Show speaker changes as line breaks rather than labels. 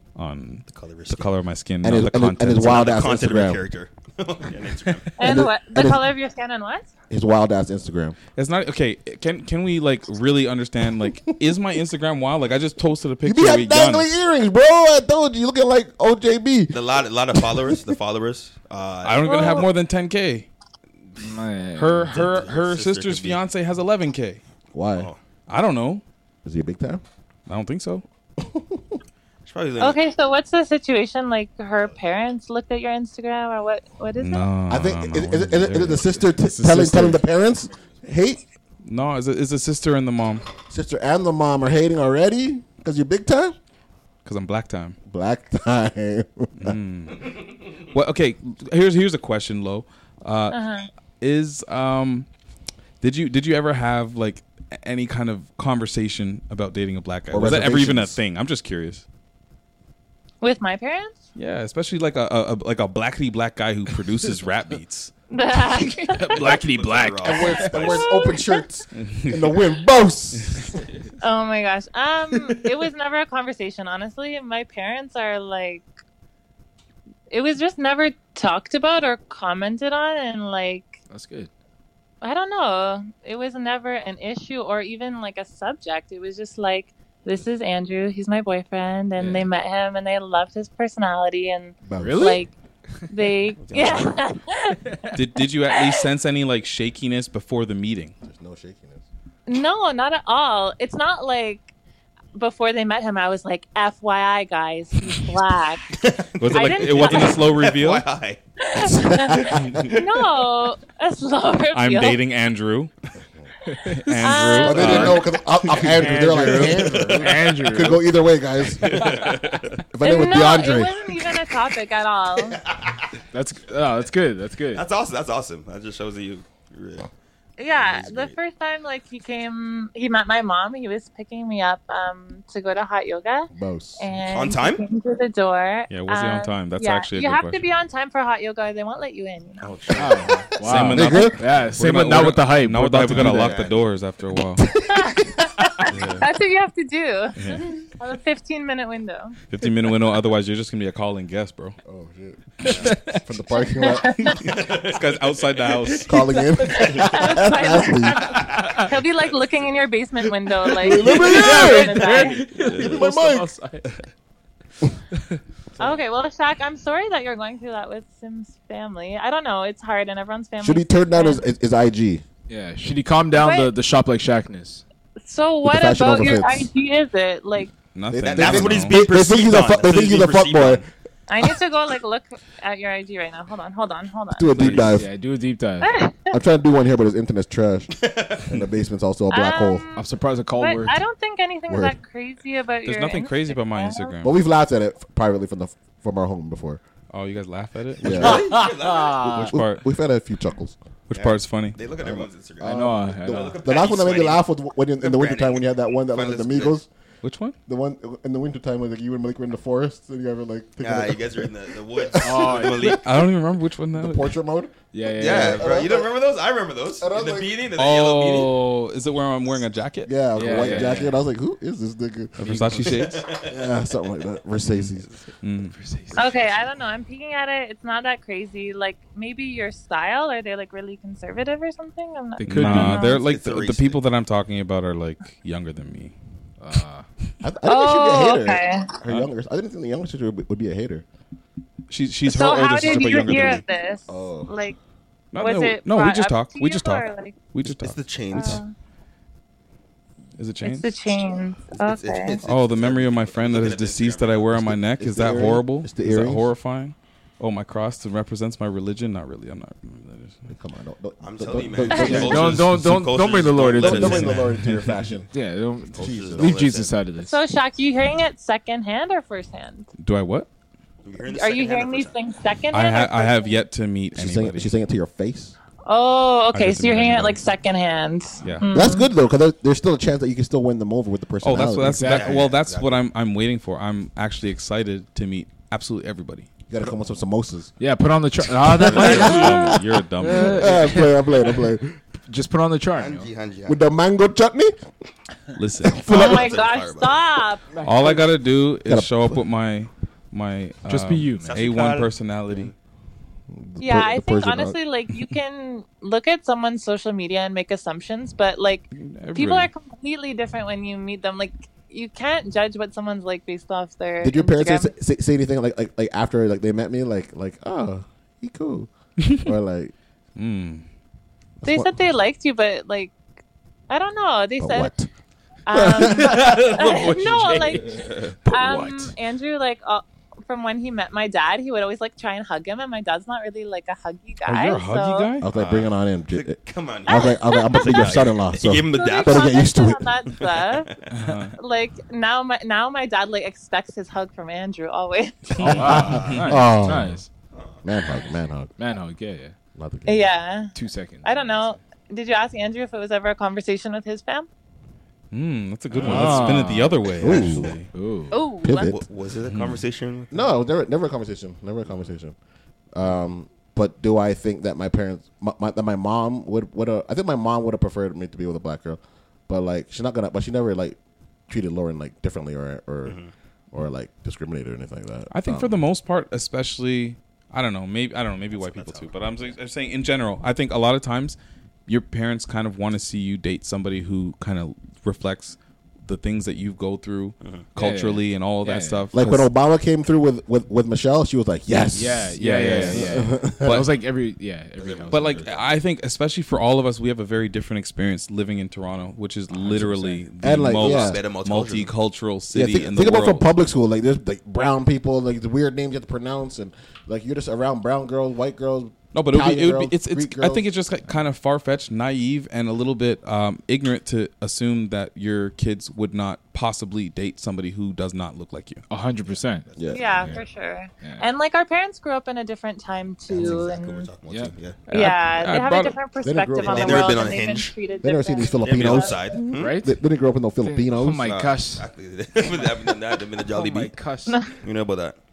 on the color, the color of my skin,
And his-
not the
and his- and
content,
his wild ass
Content of your
Instagram.
character.
And
And
what?
it-
The
and it-
color of your skin and what?
His wild ass Instagram.
It's not okay. Can can we like really understand? Like, is my Instagram wild? Like, I just posted a
You
picture.
be
of
having dangly
Rihanna.
earrings, bro. I told you, you looking like OJB.
The lot, lot of followers. The followers. Uh,
I don't even have more than 10k.
Man.
Her her her sister's fiance has 11k.
Why?
Oh.
I don't know.
Is he a big time?
I don't think so.
Okay, so what's the situation? Like her parents looked at your Instagram or what what is it?
No,
I think
no,
is, is,
we're
it- is, it- is it the sister t-
the
telling
sister.
telling the parents hate
No, it's a, it's a sister and the mom.
sister and the mom are hating already because you're big time.
Because I'm black time. Mm.
Black time.
Well, okay. Here's here's a question, Lo. Uh,
Uh-huh.
Is um, did you did you ever have like a- any kind of conversation about dating a black guy?
Or
Was that ever even a
reservations?
thing? I'm just curious.
With my parents?
Yeah, especially like a, a, a like a blackity black guy who produces rap beats.
Black.
blackity black.
and wears, and wears open shirts in the wind, boss.
Oh my gosh. Um, it was never a conversation. Honestly, my parents are like, it was just never talked about or commented on, and like,
That's good.
I don't know. It was never an issue or even like a subject. It was just like, this is Andrew. He's my boyfriend, and they met him and they loved his personality and
But Really?
like they yeah.
Did Did you at least sense any like shakiness before the meeting?
There's no shakiness.
No, not at all. It's not like before they met him, I was like, FYI, guys, he's black.
Was it
I
like
didn't-
it wasn't a slow reveal?
no, a slow reveal.
I'm dating Andrew. Andrew. uh,
Well, Oh, they didn't know because I'm, I'm Andrew. They're like Andrew. Could go either way, guys. if I
No,
name was
it
DeAndre,
wasn't even a topic at all.
That's oh, that's good. That's good.
That's awesome. That's awesome. That just shows that you. You're real.
Yeah, the first time like he came, he met my mom. He was picking me up um, to go to hot yoga.
Both.
And
On
he
time?
came to the door.
Yeah, was he on
Um,
time? That's
yeah.
actually a
you
good
have to
question.
be on time for hot yoga. They won't let you in. You know?
Oh,
Wow. Nigga. Yeah, same with- not with the hype.
Not
We're
with the
about to
hype. We're gonna
do
lock
that.
the doors after a while.
That's what you have to do.
Yeah.
On a 15 minute window.
Fifteen minute window. Otherwise, you're just gonna be a calling guest, bro.
Oh shit! From the parking lot.
this guy's outside the house
Calling in.
He'll be like looking in your basement window, like.
Let me in!
Give me my okay, well, Shaq, I'm sorry that you're going through that with Sim's family. I don't know. It's hard, and everyone's family.
should he turn down his, his, his IG?
Yeah, should he calm down the, the shop like Shackness?
So
With
what
the fashion
about your
overfits.
IG? Is it like?
Nothing.
They-
That's
they-
what he's
they-
being
They think he's
perceived
a
on.
fuck. They think
That's what he's
he's a fuck
being
boy.
I need to go like look at your IG right now. Hold on, hold on, hold on.
Do a deep dive.
Yeah, do a deep dive.
I'm trying to do one here, but his internet's trash, and the basement's also a black
Um,
hole.
I'm surprised it called
But I don't think anything's
Word.
that crazy about your. Insta-
crazy about my Instagram.
But we've laughed at it f- privately from the from our home before.
Oh, you guys laugh at it?
Yeah.
Which
We-
part?
We've had a few chuckles.
Which part's funny?
They look at everyone's Instagram.
I know, I- I
the,
know.
the last one that made me laugh was when in, in the wintertime when you had that one that
Fun
looked like the
is
Migos.
Which one?
The one in the wintertime when like, you and Malik were in the forest and you ever like. thinking
Yeah,
like-
you guys are in the, the woods.
Oh,
With Malik.
I don't even remember which one that
The
was.
portrait mode.
Yeah,
yeah, bro. You don't remember those? I remember those. In the beanie, the yellow beanie.
Oh, is it where I'm wearing a jacket?
Yeah,
a
with the white jacket. I was like, who is this nigga?
The Versace shades? Mm.
yeah, something like that. Versace's.
okay, I don't know. I'm peeking at it. It's not that crazy. Like maybe your style. Are they like really conservative or something? I'm not.
nah, they're like
It's a
the, the
race
people that I'm talking about are like younger than me. Uh,
I, I think
Oh,
she'd be a hater.
okay.
Her younger, I didn't think the younger sister would, would be a hater.
She, she's
so
her
how
older sister,
did
but
you
younger
hear
than me.
of this? Like,
No,
was
no,
it?
no, we
brought
just
up
talk.
to
We
you,
just talk.
or, like-
We just
It's
talk.
the chains.
Uh,
Is it
it's
chains?
the chains. Okay.
oh, the memory of my friend that is deceased that I wear on my neck.
it's
Is
the
that
earring.
horrible?
It's the
is that
earrings.
horrifying? Oh, my cross that represents my religion? Not really. I'm not.
Come on, don't. don't
I'm
don't-
telling you,
don't-
man.
don't-
Some
Don't
cultures-
don't
some
don't,
cultures
don't bring the Lord into
don't
this.
let
don't bring
it
the
in.
Lord into your fashion.
Yeah, don't
Cultures
Jesus.
don't
leave
let
Jesus
that-
out of this.
So Shaq, you hearing it secondhand or firsthand?
Do I what?
You're hearing the
Are you
secondhand
hearing
or
these things secondhand?
I,
or
ha- I
first-
have yet to meet
She's saying,
anybody.
she's saying it to your face.
Oh,
I
okay.
just
So you're
didn't
hearing
know.
it like secondhand.
Yeah.
Hmm.
That's good though, because there, there's still a chance that you can still win them over with the
Oh,
personality.
that's what that's that, well. That's
exactly.
what I'm I'm waiting for. I'm actually excited to meet absolutely everybody.
You gotta come with some samosas.
Yeah, put on the chart. Ah, that might.
You're a dummy.
Yeah, I play, I play, I play.
Just put on the chart. yo.
With the mango chutney.
Listen,
Oh my gosh! Stop.
all I gotta do is show up with my my um,
Just be you, man.
A one personality.
Yeah,
per-
I
the
think
person out.
honestly, like you can look at someone's social media and make assumptions, but like people
Everybody.
are completely different when you meet them. Like you can't judge what someone's like based off their.
Did your parents say,
Instagram.
say, say anything like, like like after like they met me like like oh he cool or like
mm.
They
what-
said they liked you, but like I don't know. They
But
said.
what?
Um,
What
no,
you
like
say. But
um,
what?
Andrew, like uh, from when he met my dad, he would always like try and hug him, and my dad's not really like a huggy guy.
Oh, you're a huggy
so-
guy? Uh.
I was like bring it on in. J-
Come on.
I was like, I was like I'm gonna be your son-in-law.
He
So
gave him the
So they
dap.
Better get used to
commented on
it.
that stuff. Like now, my now my dad like expects his hug from Andrew always.
Oh, wow. nice.
Oh.
nice.
Man hug, man hug.
Man, oh, yeah, yeah.
Not the game.
yeah,
Two seconds.
I don't know. Did you ask Andrew if it was ever a conversation with his fam?
Mm, that's a good one. Let's spin it the other way.
Ah. Ooh.
Actually.
Ooh.
Oh,
Pivot. Hmm.
W- Was it a conversation?
No, never, never a conversation. Never a conversation. Um, but do I think that my parents, my, my, that my mom would, would have, I think my mom would have preferred me to be with a black girl, but like she's not gonna, but she never like treated Lauren like differently or or or like discriminated or anything like that.
I think
Um,
for the most part, especially I don't know, maybe I don't know, maybe white people too, but I'm, saying- I'm saying in general, I think a lot of times your parents kind of want to see you date somebody who kind of reflects the things that you go through
Mm-hmm.
culturally and all of that stuff.
Like when
'Cause-
Obama came through with, with, with Michelle, she was like, "Yes,
Yeah, yeah, yeah, yeah.
But-
But it was like every yeah, every house.
But like, I think especially for all of us, we have a very different experience living in Toronto, which is literally the
And, like,
most
yeah.
Better multiculturalism.
multicultural
Yeah,
city
think
in the
think about
world.
from public school. Like there's like brown people, like the weird names you have to pronounce, and like you're just around brown girls, white girls.
no, but it would be,
Italian
it would be
girls,
it's, it's
Greek
I
girls.
think it's just like kind of far fetched, naive, and a little bit um, ignorant to assume that your kids would not possibly date somebody who does not look like you.
hundred percent.
Yeah, for sure. And like our parents grew up in a different time too. and
Yeah, yeah.
Yeah, they have a
brought-
different
they didn't grow
perspective
up
on the
in-
world, and they've been treated
They never seen
different.
these Filipinos,
outside, hmm?
Right?
They, they didn't grow up with no Filipinos.
Oh my gosh. Oh
Exactly. I've been that. I've been to Jollibee.
my gosh.
You know about that.